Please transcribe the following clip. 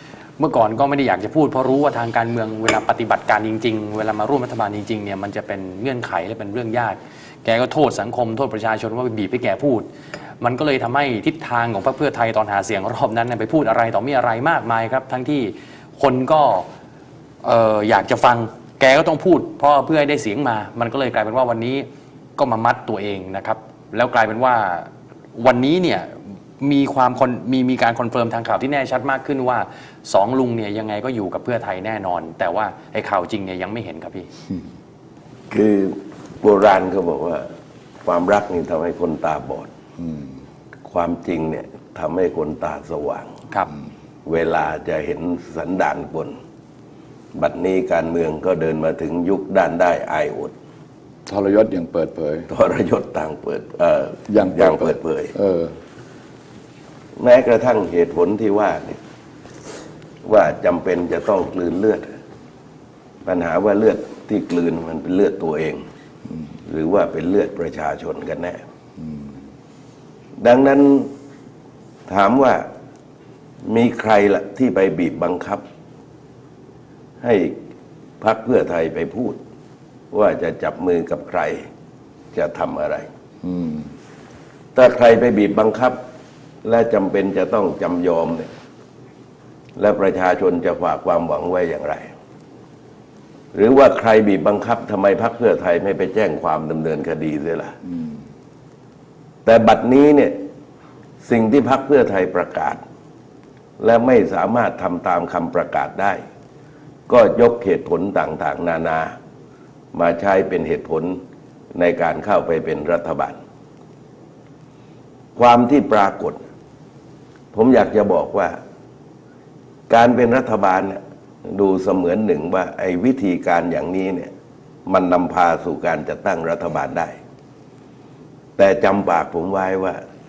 เมื่อก่อนก็ไม่ได้อยากจะพูดเพราะรู้ว่าทางการเมืองเวลาปฏิบัติการจริง ๆ เวลามาร่วมรัฐบาลจริงๆเนี่ยมันจะเป็นเงื่อนไขและเป็นเรื่องยาก แกก็โทษสังคมโทษประชาชนว่าไปบีบให้แกพูด มันก็เลยทำให้ทิศทางของพรรคเพื่อไทยตอนหาเสียงรอบนั้น ไปพูดอะไรต่อมีอะไรมากมายครับ ทั้งที่คนก็เอ่ออยากจะฟัง แกก็ต้องพูด เพราะเพื่อให้ได้เสียงมา มันก็เลยกลายเป็นว่าวันนี้ก็มามัดตัวเองนะครับ แล้วกลายเป็นว่าวันนี้เนี่ยมีความคอนมีมีการคอนเฟิร์มทางข่าวที่แน่ชัดมากขึ้นว่าสองลุงเนี่ยยังไงก็อยู่กับเพื่อไทยแน่นอน แต่ว่าไอ้ข่าวจริงเนี่ยยังไม่เห็นครับพี่ คือโบราณเขาบอกว่า ความรักนี่ทำให้คนตาบอดความจริงเนี่ยทำให้คนตาสว่าง ครับ เวลาจะเห็นสันดานคน บัดนี้การเมืองก็เดินมาถึงยุคด้านได้อายอด ทรยศอย่างเปิดเผย ทรยศต่างเปิดเอ่ออย่างอย่างเปิดเผย เออ แม้กระทั่งเหตุผลที่ว่าเนี่ยว่าจำเป็นจะต้องกลืนเลือด ปัญหาว่าเลือดที่กลืนมันเป็นเลือดตัวเอง หรือว่าเป็นเลือดประชาชนกันแน่ดังนั้นถามว่ามีใครละที่ไปบีบบังคับ ให้พักเพื่อไทยไปพูด ว่าจะจับมือกับใคร จะทำอะไรถ้าใครไปบีบบังคับ และจำเป็นจะต้องจำยอมเนี่ยและประชาชนจะฝากความหวังไว้อย่างไร หรือว่าใครบีบบังคับทำไมพรรคเพื่อไทยไม่ไปแจ้งความดำเนินคดีเสียล่ะแต่บัดนี้เนี่ยสิ่งที่พรรคเพื่อไทยประกาศ และไม่สามารถทำตามคำประกาศได้ ก็ยกเหตุผลต่าง ๆ นานา มาใช้เป็นเหตุผลในการเข้าไปเป็นรัฐบาล ความที่ปรากฏ ผมอยากจะบอกว่า การเป็นรัฐบาลเนี่ยดูเสมือนหนึ่งว่าไอ้วิธีการอย่างนี้เนี่ยมันนำพาสู่การจัดตั้งรัฐบาลได้ แต่จำปากผมไว้ว่า